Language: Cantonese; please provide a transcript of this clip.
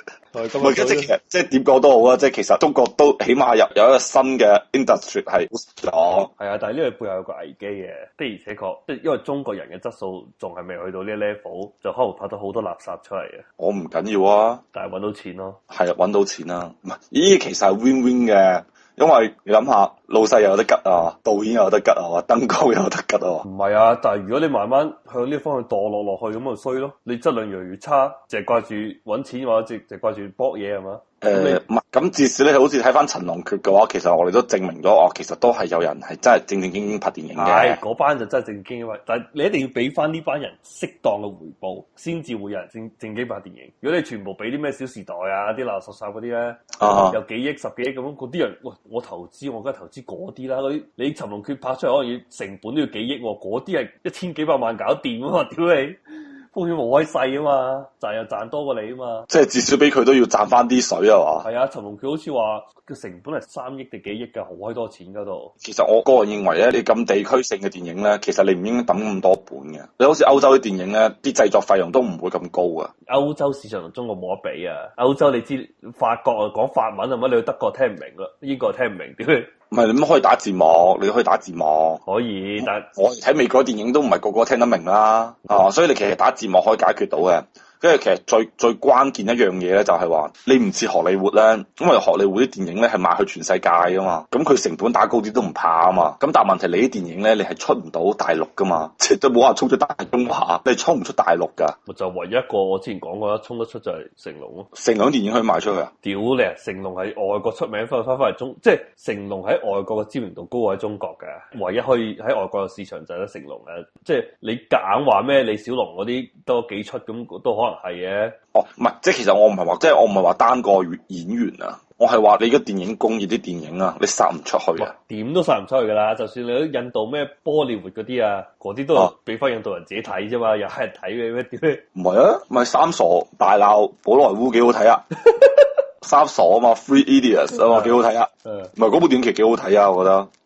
同埋唔係，咁即係其樣實即係點講都好啊，即係其實中國都起碼有有一個新嘅 industry 係好咗。係啊，但係呢個背後有個危機嘅，的而且確，即係因為中國人嘅質素仲係未去到呢 level，就可能拍到好多垃圾出嚟嘅，我唔緊要啊，但係揾到錢咯。係啊，揾到錢啦、唔係，呢啲其實係 win win 嘅，因為你諗下，老細又有得吉啊，導演又有得吉啊，燈光又有得吉啊。唔係啊，但係如果你慢慢向呢方向墮落落去，咁咪衰咯。你質量越嚟越差，淨係掛住揾錢或者淨淨掛住搏嘢係嘛？誒呃唔係，咁至少咧，好似睇翻《陳龍訣》嘅話，其實我哋都證明咗，我其實都係有人係真係正正經經拍電影係嘅。嗰班就真係正經嘅，但係你一定要俾翻呢班人適當嘅回報，先至會有人正正經拍電影。如果你全部俾啲咩小時代啊、啲垃圾圾嗰啲咧，啊，有幾億、十幾億咁，嗰啲人，喂，我投資我梗係投資嗰啲啦，嗰啲你《尋龍決》拍出嚟可能要成本都要幾億喎，嗰啲係一千幾百萬搞掂啊嘛，屌你！風險冇閪細啊嘛，賺又賺多過你啊嘛，即係至少俾佢都要賺翻啲水啊嘛。係啊，尋龍決好似話個成本係三億定幾億㗎，好閪多錢嗰度。其實我個人認為咧，你咁地區性嘅電影咧，其實你唔應該抌咁多本嘅。你好似歐洲啲電影咧，啲製作費用都唔會咁高啊。歐洲市場同中國冇得比啊！歐洲你知法國啊講法文係咪？你去德國聽唔明啦，英國聽唔明點解唔係你咁可以打字幕，你可以打字幕。可以？但係我睇美國電影都唔係個個聽得明啦，啊，所以你其實打字幕可以解決到嘅。跟住其實最最關鍵一樣嘢咧，就係話你唔似荷里活咧，因為荷里活啲電影咧係賣去全世界噶嘛，咁佢成本打高啲都唔怕啊嘛。咁但係問題你啲電影咧，你係出唔到大陸噶嘛， 即係都冇話衝出大中華，你係衝唔出大陸噶。咪就唯一一個我之前講過啦，衝得出就係成龍咯。成兩電影可以賣出去啊？屌你啊！成龍喺外國出名，翻翻翻嚟中，即係成龍喺外國嘅知名度高過喺中國嘅。唯一可以喺外國嘅市場就係得成龍嘅。即係你夾硬話咩李小龍嗰啲多幾出咁都可能係嘅。哦，唔係，即係其實我唔係話，即係我唔係話單個演員啊，我係話你個電影工業啲電影啊，你殺唔出去啊。點都殺唔出去噶啦！就算你啲印度咩波利活嗰啲啊，嗰啲都係哦俾翻印度人自己睇啫嘛，又係人睇嘅咩？點解唔係啊，咪三傻大鬧寶萊塢幾好睇啊！三傻啊嘛，Three Idiots 啊嘛，幾好睇啊！ 誒唔係嗰部短劇幾好睇啊，我覺得。